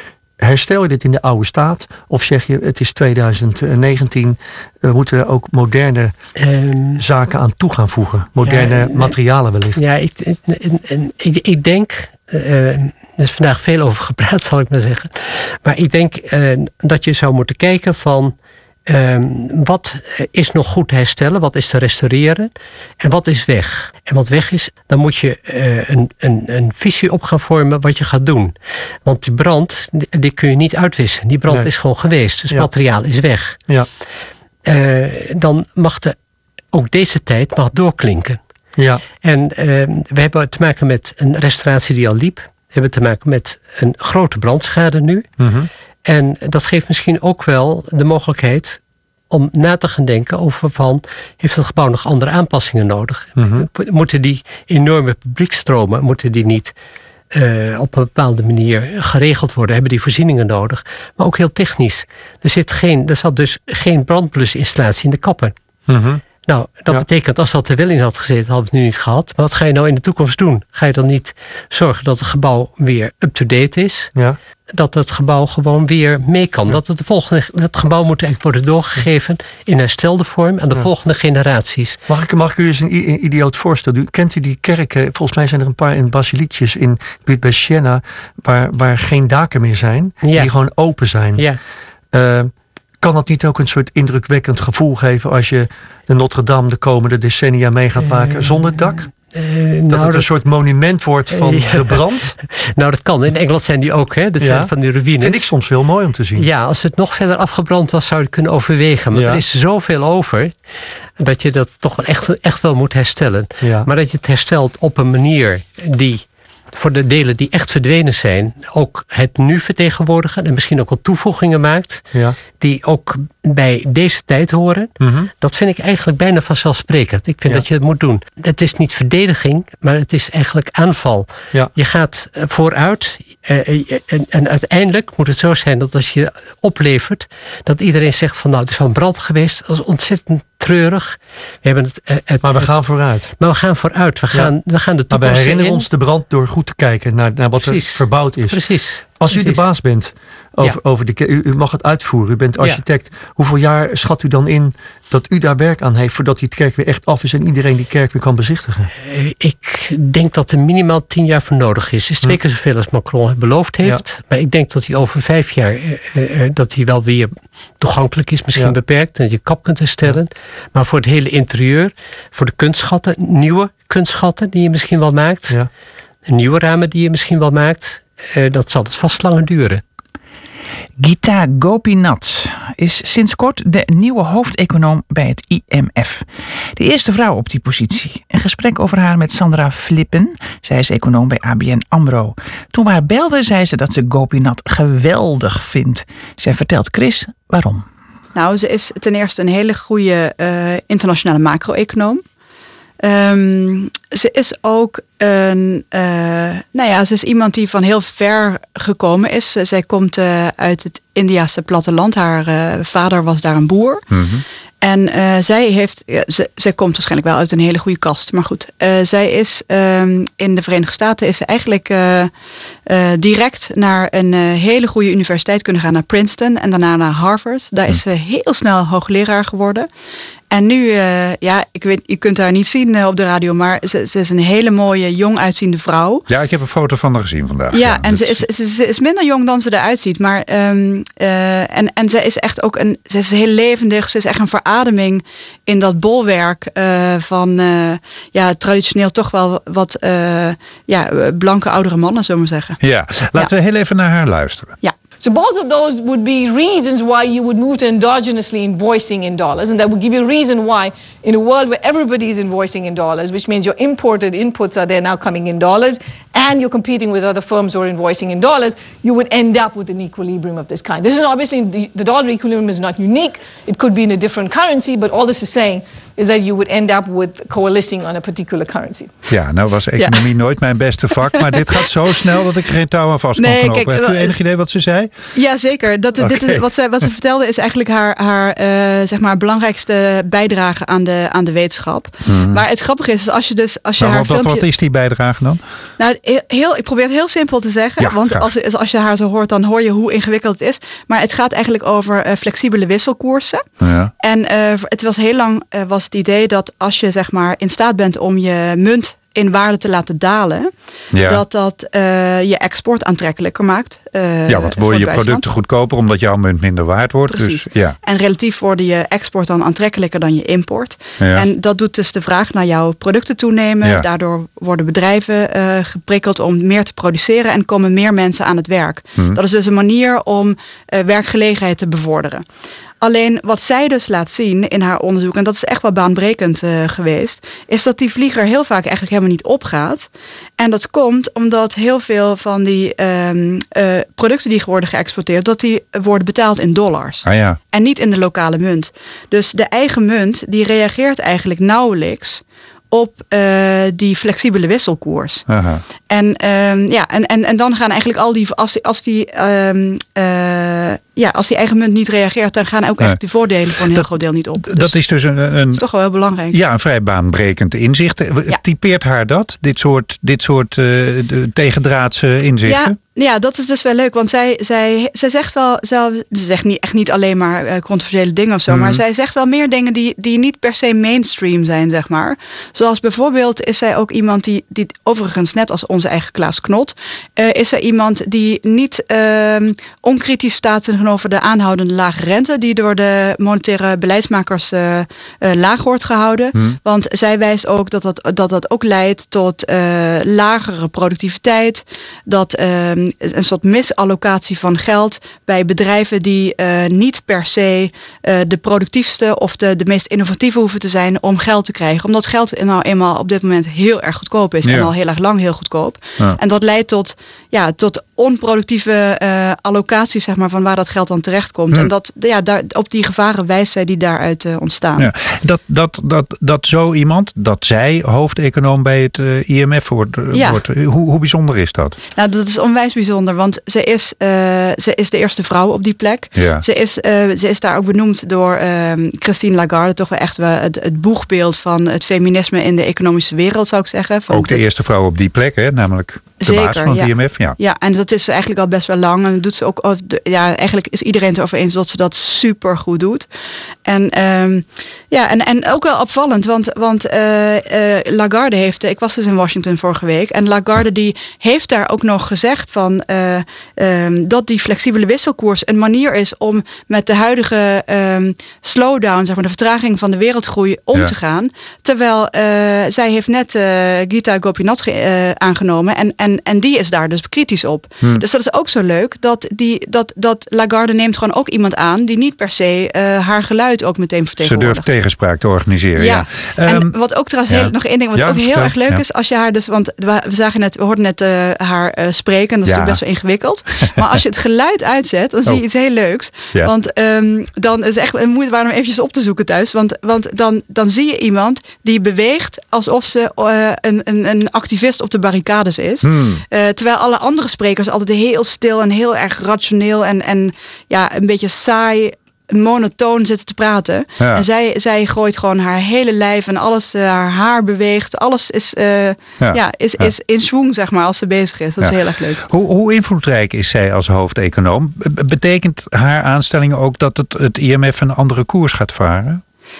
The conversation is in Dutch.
Herstel je dit in de oude staat? Of zeg je het is 2019, we moeten er ook moderne um, zaken aan toe gaan voegen? Moderne materialen wellicht? Ja, ik, ik, ik denk, er is vandaag veel over gepraat, zal ik maar zeggen. Maar ik denk uh, dat je zou moeten kijken van. Uh, wat is nog goed te herstellen? Wat is te restaureren? En wat is weg? En wat weg is, dan moet je uh, een, een, een visie op gaan vormen wat je gaat doen. Want die brand, die, kun je niet uitwissen. Die brand is gewoon geweest. Dus het materiaal is weg. Ja. Uh, dan mag de, ook deze tijd mag doorklinken. Ja. En we hebben te maken met een restauratie die al liep hebben te maken met een grote brandschade nu. Mhm. En dat geeft misschien ook wel de mogelijkheid om na te gaan denken over van... heeft het gebouw nog andere aanpassingen nodig? Mhm. Moeten die enorme publiekstromen, moeten die niet... Uh, op een bepaalde manier geregeld worden, hebben die voorzieningen nodig. Maar ook heel technisch. Er, zit geen, er zat dus geen brandblusinstallatie in de kappen. Mm nou, dat betekent als dat er wel in had gezeten, hadden we het nu niet gehad. Maar wat ga je nou in de toekomst doen? Ga je dan niet zorgen dat het gebouw weer up-to-date is? Ja. Dat het gebouw gewoon weer mee kan. Dat het, de volgende, het gebouw moet eigenlijk worden doorgegeven in herstelde vorm aan de volgende generaties. Mag ik, mag ik u eens een idioot voorstellen? U, kent u die kerken? Volgens mij zijn er een paar in basiliekjes in buurt bij Siena waar, waar geen daken meer zijn. Die gewoon open zijn. Ja. Uh, kan dat niet ook een soort indrukwekkend gevoel geven als je de Notre Dame de komende decennia mee gaat maken eh, zonder dak? Uh, dat nou, het een soort monument wordt van de brand? nou, dat kan. In Engeland zijn die ook, hè? Dat zijn van die ruïnes. Vind ik soms heel mooi om te zien. Ja, als het nog verder afgebrand was, zou je het kunnen overwegen. Maar er is zoveel over dat je dat toch echt, echt wel moet herstellen. Maar dat je het herstelt op een manier die voor de delen die echt verdwenen zijn, ook het nu vertegenwoordigen en misschien ook wel toevoegingen maakt, ja. die ook bij deze tijd horen. Mhm. Dat vind ik eigenlijk bijna vanzelfsprekend. Ik vind dat je het moet doen. Het is niet verdediging, maar het is eigenlijk aanval. Ja. Je gaat eh, vooruit eh, eh, en, en, uiteindelijk moet het zo zijn dat als je oplevert, dat iedereen zegt van nou het is van brand geweest, dat is ontzettend treurig. We hebben het, eh, het, maar we gaan vooruit. Maar we gaan vooruit. We gaan, we gaan de toekomst Maar we herinneren ons de brand door goed te kijken naar, naar wat er verbouwd is. Precies. Als u de baas bent over, over de u, u mag het uitvoeren, u bent architect. Hoeveel jaar schat u dan in dat u daar werk aan heeft voordat die kerk weer echt af is en iedereen die kerk weer kan bezichtigen? Eh, ik denk dat er minimaal tien jaar voor nodig is. is twee hm. keer zoveel als Macron beloofd heeft. Maar ik denk dat hij over vijf jaar eh, dat hij wel weer toegankelijk is, misschien beperkt, en je kap kunt herstellen. Maar voor het hele interieur, voor de kunstschatten, nieuwe kunstschatten die je misschien wel maakt, nieuwe ramen die je misschien wel maakt, eh, dat zal het vast langer duren. Gita Gopinath is sinds kort de nieuwe hoofdeconoom bij het IMF. De eerste vrouw op die positie. Een gesprek over haar met Sandra Flippen. Zij is econoom bij ABN AMRO. Toen we haar belde, zei ze dat ze Gopinath geweldig vindt. Zij vertelt Chris waarom. Nou, ze is ten eerste een hele goede uh, internationale macro-econoom. Um, ze is ook een, uh, nou ja, ze is iemand die van heel ver gekomen is. Zij komt uh, uit het Indiase platteland. Haar uh, vader was daar een boer. Mm -hmm. En zij heeft, ja, ze, zij komt waarschijnlijk wel uit een hele goede kast. Maar goed, zij is um, in de Verenigde Staten is ze eigenlijk direct naar een hele goede universiteit kunnen gaan, naar Princeton en daarna naar Harvard. Daar is ze heel snel hoogleraar geworden. En nu, uh, ja, ik weet, je kunt haar niet zien uh, op de radio, maar ze, ze, is een hele mooie, jong uitziende vrouw. Ja, ik heb een foto van haar gezien vandaag. Ja, ja en ze is, ze, ze, is minder jong dan ze eruit ziet. Maar, um, uh, en, en ze is echt ook een, ze is heel levendig. Ze is echt een verademing in dat bolwerk van, ja, traditioneel toch wel wat, ja, blanke oudere mannen, zullen we zeggen. Ja, laten ja. we heel even naar haar luisteren. Ja. So both of those would be reasons why you would move to endogenously invoicing in dollars, and that would give you a reason why, in a world where everybody is invoicing in dollars, which means your imported inputs are there now coming in dollars, and you're competing with other firms who are invoicing in dollars, you would end up with an equilibrium of this kind. This is obviously the, the dollar equilibrium is not unique. It could be in a different currency, but all this is saying is that you would end up with coalescing on a particular currency. Ja, nou was economie ja. nooit mijn beste vak, maar dit gaat zo snel dat ik geen touw aan vast nee, kan knopen. Kijk, Heb u enig idee wat ze zei? Ja, zeker. Dat, okay. dit is, wat, ze, wat ze vertelde is eigenlijk haar, haar, uh, zeg maar belangrijkste bijdrage aan de, aan de wetenschap. Mm. Maar het grappige is, als je dus als je nou, haar wat, filmpje... wat is die bijdrage dan? Nou, heel, ik probeer het heel simpel te zeggen, ja, want als, als je haar zo hoort, dan hoor je hoe ingewikkeld het is. Maar het gaat eigenlijk over uh, flexibele wisselkoersen. Ja. En uh, het was heel lang was het idee dat als je zeg maar in staat bent om je munt in waarde te laten dalen, ja. dat dat uh, je export aantrekkelijker maakt. Uh, ja, want worden je producten goedkoper omdat jouw munt minder waard wordt. Precies. Dus, ja. En relatief worden je export dan aantrekkelijker dan je import. Ja. En dat doet dus de vraag naar jouw producten toenemen. Ja. Daardoor worden bedrijven uh, geprikkeld om meer te produceren en komen meer mensen aan het werk. Hmm. Dat is dus een manier om werkgelegenheid te bevorderen. Alleen wat zij dus laat zien in haar onderzoek, en dat is echt wel baanbrekend uh, geweest, is dat die vlieger heel vaak eigenlijk helemaal niet opgaat. En dat komt omdat heel veel van die um, uh, producten die worden geëxporteerd, dat die worden betaald in dollars. Ah, ja. En niet in de lokale munt. Dus de eigen munt, die reageert eigenlijk nauwelijks op uh, die flexibele wisselkoers. Aha. En, um, ja, en, en, en dan gaan eigenlijk al die, als, als die, um, uh, ja, als die eigen munt niet reageert, dan gaan ook echt de voordelen voor een heel dat, groot deel niet op. Dus dat is dus een, een is toch wel heel belangrijk. Ja, een vrij baanbrekend inzicht. Ja. Typeert haar dat, dit soort, dit soort uh, tegendraadse inzichten? Ja. Ja, dat is dus wel leuk, want zij, zij, zij zegt wel zelf, ze zegt niet, echt niet alleen maar uh, controversiële dingen of zo, Mhm. mm. maar zij zegt wel meer dingen die, die niet per se mainstream zijn, zeg maar. Zoals bijvoorbeeld is zij ook iemand die, die overigens net als onze eigen Klaas Knot, uh, is er iemand die niet uh, onkritisch staat tegenover de aanhoudende lage rente, die door de monetaire beleidsmakers uh, laag wordt gehouden. Hmm. Want zij wijst ook dat dat, dat, dat ook leidt tot uh, lagere productiviteit, dat ehm, een soort misallocatie van geld bij bedrijven die niet per se de productiefste of de, de meest innovatieve hoeven te zijn om geld te krijgen. Omdat geld nou eenmaal op dit moment heel erg goedkoop is Ja. en al heel erg lang heel goedkoop. Ja. En dat leidt tot, ja, tot onproductieve allocaties zeg maar, van waar dat geld dan terechtkomt. Ja. En dat, ja, daar, op die gevaren wijst zij die daaruit uh, ontstaan. Ja, dat, dat, dat, dat zo iemand, dat zij hoofdeconoom bij het uh, IMF wordt, Ja. wordt hoe, hoe bijzonder is dat? Nou, dat is onwijs bijzonder, want ze is, ze is de eerste vrouw op die plek. Ja. Ze, is, ze is daar ook benoemd door uh, Christine Lagarde, toch wel echt wel het, het boegbeeld van het feminisme in de economische wereld, zou ik zeggen. Van Ook de eerste vrouw op die plek, hè? namelijk de Zeker, baas van het ja. IMF. Ja. Ja, en dat is eigenlijk al best wel lang. En dat doet ze ook. Ja, eigenlijk is iedereen het erover eens dat ze dat super goed doet. En, ehm, ja, en, en ook wel opvallend, want, want eh, eh, Lagarde heeft. Ik was dus in Washington vorige week. En Lagarde die heeft daar ook nog gezegd van eh, ehm, dat die flexibele wisselkoers een manier is om met de huidige ehm, slowdown, zeg maar, de vertraging van de wereldgroei om Ja. te gaan. Terwijl eh, zij heeft net eh, Gita Gopinath eh, aangenomen en, en, en die is daar dus kritisch op. Hmm. Dus dat is ook zo leuk dat, die, dat, dat Lagarde Lagarde neemt gewoon ook iemand aan die niet per se uh, haar geluid ook meteen vertegenwoordigt. Ze durft tegenspraak te organiseren. Ja. ja. En um, wat ook trouwens heel, nog één ding, wat ook heel erg leuk is, als je haar dus, want we, zagen net, we hoorden net uh, haar uh, spreken, dat is natuurlijk best wel ingewikkeld. maar als je het geluid uitzet, dan zie je oh. iets heel leuks. Want um, dan is echt een moeite waard om eventjes op te zoeken thuis. Want, want dan, dan zie je iemand die beweegt alsof ze een, een, een activist op de barricades is. Hmm. terwijl alle andere sprekers altijd heel stil en heel erg rationeel en, en ja, een beetje saai monotoon zitten te praten. En zij, zij gooit gewoon haar hele lijf en alles, uh, haar haar beweegt. Alles is, uh, ja. is, is in swing, zeg maar, als ze bezig is. Dat is heel erg leuk. Hoe, hoe invloedrijk is zij als hoofdeconoom? Betekent haar aanstelling ook dat het, het IMF een andere koers gaat varen?